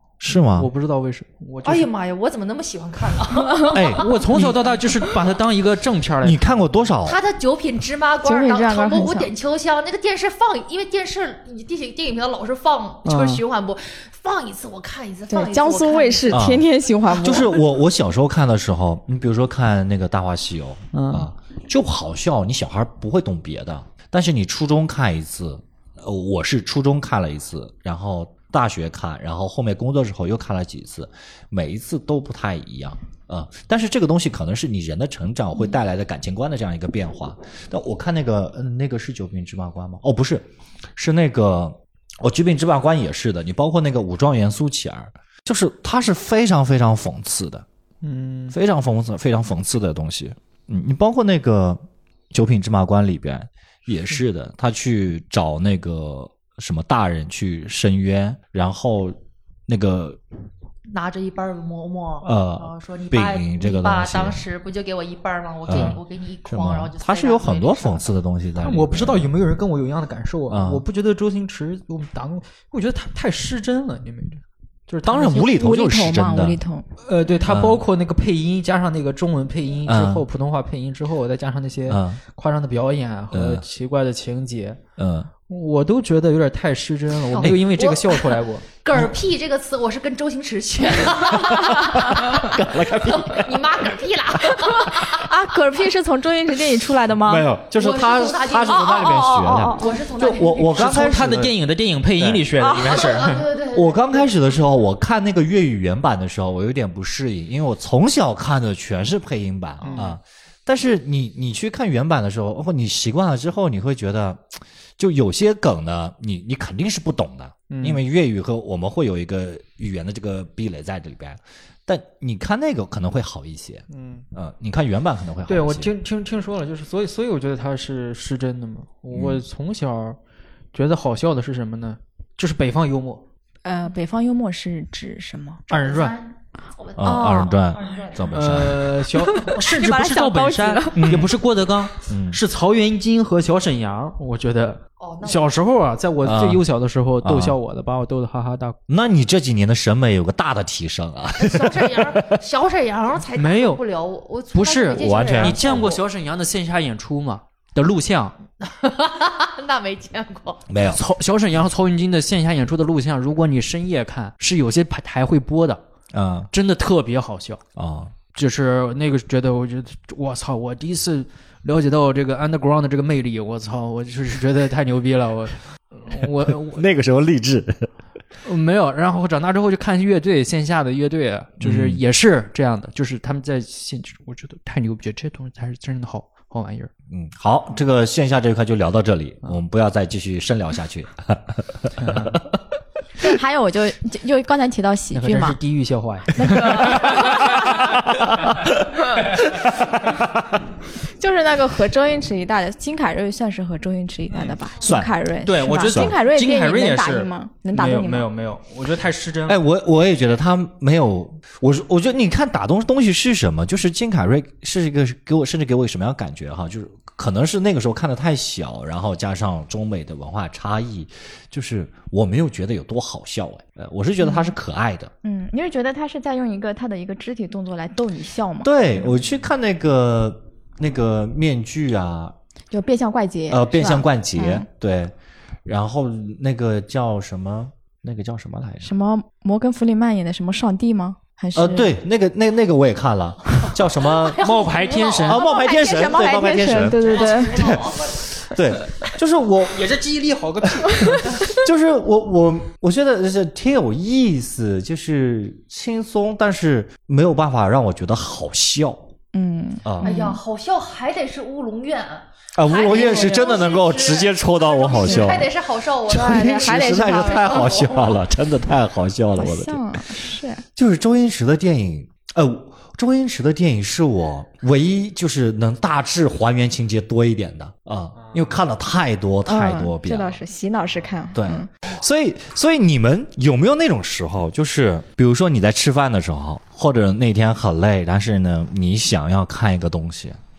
是吗我？不知道为什么。我就哎是呀妈呀，我怎么那么喜欢看啊？哎，我从小到大就是把它当一个正片来你看过多少？他的九品芝麻官九品儿，然后芝麻官唐儿伯虎很像点秋香，那个电视放，因为电视电影电影频道老是放，就是循环播，放一次我看一次，放一次对，江苏卫视我啊看天天循环 播，就是我我小时候看的时候，你比如说看那个《大话西游》嗯啊，就好笑，你小孩不会懂别的。但是你初中看一次，呃，我是初中看了一次，然后大学看，然后后面工作之后又看了几次，每一次都不太一样。啊、但是这个东西可能是你人的成长会带来的感情观的这样一个变化。但我看那个，嗯，那个是《九品芝麻官》吗？哦，不是，是那个哦，《九品芝麻官》也是的。你包括那个武状元苏乞儿，就是它是非常非常讽刺的，嗯，非常讽刺、非常讽刺的东西。嗯，你包括那个《九品芝麻官》里边也是的，他去找那个什么大人去申冤，然后那个拿着一半儿馍馍，呃然后说你爸，饼这个你爸东西当时不就给我一半儿吗？我给嗯你，我给你一什筐，然后么就，他塞是到有嘴很里多吃了讽刺的东西在里但面。我不知道有没有人跟我有一样的感受啊！嗯我不觉得周星驰我们打动，我觉得他太失真了，你们这就是当然他那些无厘头无厘就是头真嘛，无的厘头。呃，对他嗯包括那个配音，加上那个中文配音之嗯后，普通话配音之后，再加上那些嗯夸张的表演啊和嗯奇怪的情节，嗯，我都觉得有点太失真哎了。我没有因为这个笑出来过。嗝儿屁这个词，我是跟周星驰学的。嗝了个屁！你妈嗝儿屁了！ 啊，嗝屁是从周星驰电影出来的吗？没有，就是我他是从他是从那里边学哦的。哦哦哦我是从那里就我我是刚从开始他的电影的电影配音里学的，应该是。啊对对对，我刚开始的时候，我看那个粤语原版的时候，我有点不适应，因为我从小看的全是配音版啊、嗯但是你你去看原版的时候，哦，你习惯了之后，你会觉得，就有些梗呢，你你肯定是不懂的，嗯因为粤语和我们会有一个语言的这个壁垒在这里边。但你看那个可能会好一些，嗯，呃，你看原版可能会好一些。对，我听听听说了，就是所以所以我觉得他是失真的嘛。我从小觉得好笑的是什么呢？就是北方幽默、呃，北方幽默是指什么？ 二人转，转，啊，二人转赵本山，呃，小甚至把不它是想赵高本级山了，也不是郭德纲，嗯是曹云金和小沈阳。我觉得哦，那小时候啊，在 我最啊幼小的时候，啊逗笑我的，把我逗得哈哈大哭。那你这几年的审美有个大的提升啊！小沈阳，小沈阳才没打有动不了我，我从不来是没见小完沈阳全你见 过小沈阳的线下演出吗？的录像，那没见过，没有，曹小沈阳和曹云金的线下演出的录像，如果你深夜看，是有些台会播的，嗯真的特别好笑。啊就是那个觉得，我觉得我操，我第一次了解到这个 underground 的这个魅力，我操，我就是觉得太牛逼了，我 我我那个时候励志，呃没有。然后长大之后就看乐队，线下的乐队啊就是嗯也是这样的，就是他们在现，我觉得太牛逼，这东西才是真的好好玩意儿。嗯，好，这个线下这一块就聊到这嗯里，我们不要再继续深聊下去。对，还有我就就就刚才提到喜那可剧真嘛是，地狱笑话呀！ 就是那个和周星驰一搭的，金凯瑞算是和周星驰一搭的吧？金算凯瑞，对是我吧觉得金凯瑞金电凯影瑞也能打是赢吗？能打动你吗？没有，我觉得太失真哎，我我也觉得他没有，我是我觉得你看打动东西是什么，就是金凯瑞是一个给我甚至给我什么样的感觉哈，就是可能是那个时候看的太小，然后加上中美的文化差异，就是我没有觉得有多好笑哎，呃，我是觉得他是可爱的。嗯，你是觉得他是在用一个他的一个肢体动作来逗你笑吗？对我去看那个那个面具啊，就变相怪杰，呃，变是吧相冠杰、啊嗯对，然后那个叫什么？那个叫什么来着？什么摩根弗里曼演的什么上帝吗？还是呃，对，那个那那个我也看了，叫什么？冒牌天神啊，冒牌天神，神，对，哦冒冒牌天天神，对对对，对，就是我，也是记忆力好个屁！就是我，我我觉得就是挺有意思，就是轻松，但是没有办法让我觉得好笑嗯，啊哎呀，好笑还得是乌龙院，啊！乌龙院是真的能够直接戳到我好笑，还得是好笑，我对对还得实是在他是们太好笑了，真的太好笑了，好我的天！像是就是周星驰的电影，呃，周星驰的电影是我唯一就是能大致还原情节多一点的啊，因为看了太多太多遍嗯这了。倒是洗脑式看，对嗯，所以，所以你们有没有那种时候，就是比如说你在吃饭的时候，或者那天很累，但是呢，你想要看一个东西，